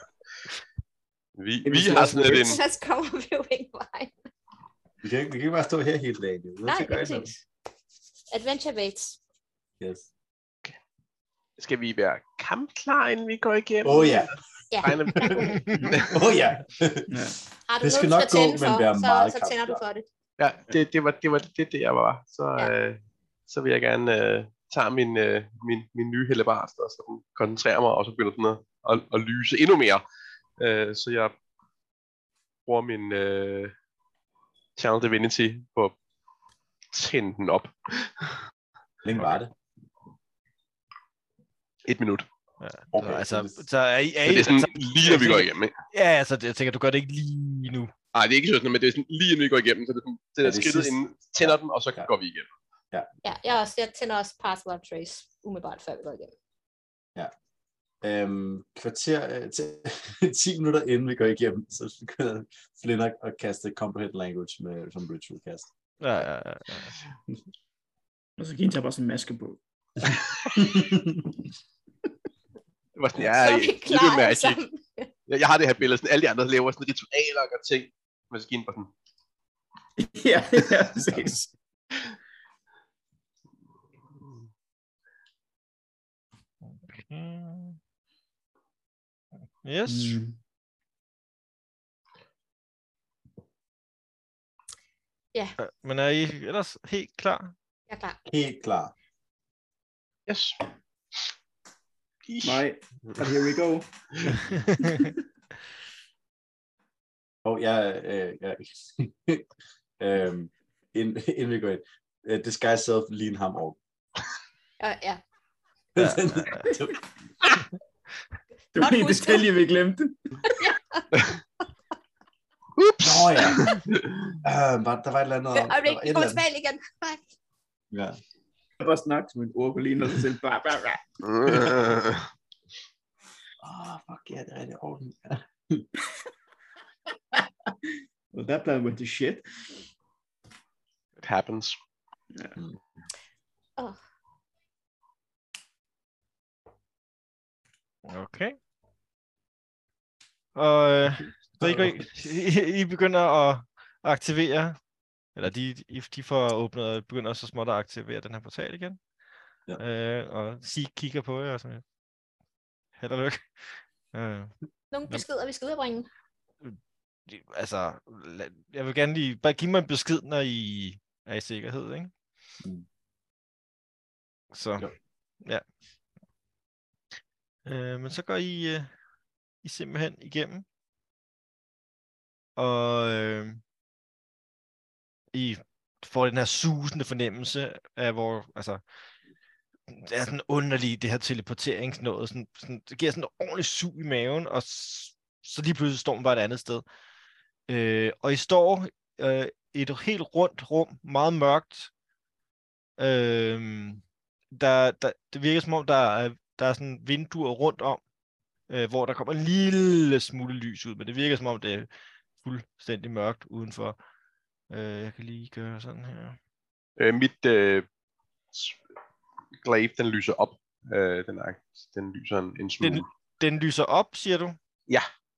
vi, Jamen, vi så har lad os sådan lidt en... Ellers kommer vi jo ingen vej. Vi kan, ikke, vi kan ikke bare stå her hele dagen. Jo. Nej, det er præcis. Adventure waits. Yes. Skal vi være kampklar, inden vi går igennem? Åh oh, ja. Ja. Regner vi- Åh oh, ja. ja. Har du Det noget, skal du nok skal gå, tænde men for, være så, meget så tænder du kampklar. for det. ja, det, det, var, det var det, det jeg var. Så, øh, så vil jeg gerne øh, tage min, øh, min, min nye hellebarst, og så den koncentrerer mig, og så begynder den at, at, at lyse endnu mere. Øh, så jeg bruger min øh, Channel Divinity på at tænde den op. Hvor længe var det? Et minut. Okay, Okay, så, så altså, hvis- så er I, er Så I, det er sådan altså, så, lige, når vi går igennem. Ikke? ja, altså, det- jeg tænker, du gør det ikke lige nu. Nej, det er ikke sådan, men det er sådan, lige når vi går igennem, så det er sådan, det Ja, der det er skridtet sidst. inden, tænder den, og så Ja. går vi igennem. Ja, jeg, er også, jeg tænder også password trace umiddelbart, før vi går igennem. øhm, kvarter øh, til 10 minutter inden vi går igennem, så begynder Flynn at at kaste Comprehend Language med, som ritual cast. Ja, ja, ja. Og så kan I tage bare sådan en maske på. Det var sådan, ja, så er jeg- vi det er klar alle magic. sammen. Jeg, jeg har det her billede, sådan alle de andre laver sådan ritualer og gør ting. Men så giver den bare sådan, ja, ja, præcis. Mm. Yes. Mm. Mm. Men er I ellers helt klar? Jeg er klar. Helt klar. Yes. Nej, but here we go. Og jeg... Øh, jeg øhm, ind- inden vi går ind. Uh, disguise self, lean ham over. Og, ja. Ja. Det var Godt en husket. detalje, vi glemte. Nå ja. Uh, var, der var et eller andet... Øh, Øjeblik, der var vi et kommer eller andet. tilbage igen. Nej. Ja. Jeg bare snakke til min ork og ligner sig selv. Blah, blah, blah. Øh, Åh, oh, fuck, ja, det er det orden. Well, that plan went to shit. It happens. Åh, Okay. Og øh, så I, går i, I, I begynder at aktivere, eller de, I- de får åbnet og begynder så småt at aktivere den her portal igen. Ja. Øh, og Sig kigger på jer og sådan, held og lykke. Øh, nogle Nå. beskeder, vi skal udbringe. det- altså, la- jeg vil gerne lige, bare give mig en besked, når I er i sikkerhed, ikke? Mm. Så, Jo. ja. Øh, men så går I, øh, I simpelthen igennem, og øh, I får den her susende fornemmelse af, hvor, altså, det er sådan underlig, det her teleporteringsnåde, sådan, sådan, det giver sådan en ordentlig sug i maven, og s- så lige pludselig står man bare et andet sted. Øh, og I står øh, i et helt rundt rum, meget mørkt. Øh, der, der, det virker som om, der er, der er sådan vinduer rundt om, øh, hvor der kommer en lille smule lys ud, men det virker som om, det er fuldstændig mørkt udenfor. Øh, jeg kan lige gøre sådan her. Øh, mit øh, s- glaive, den lyser op. Øh, den, er, den lyser en, en smule. Den- Den lyser op, siger du.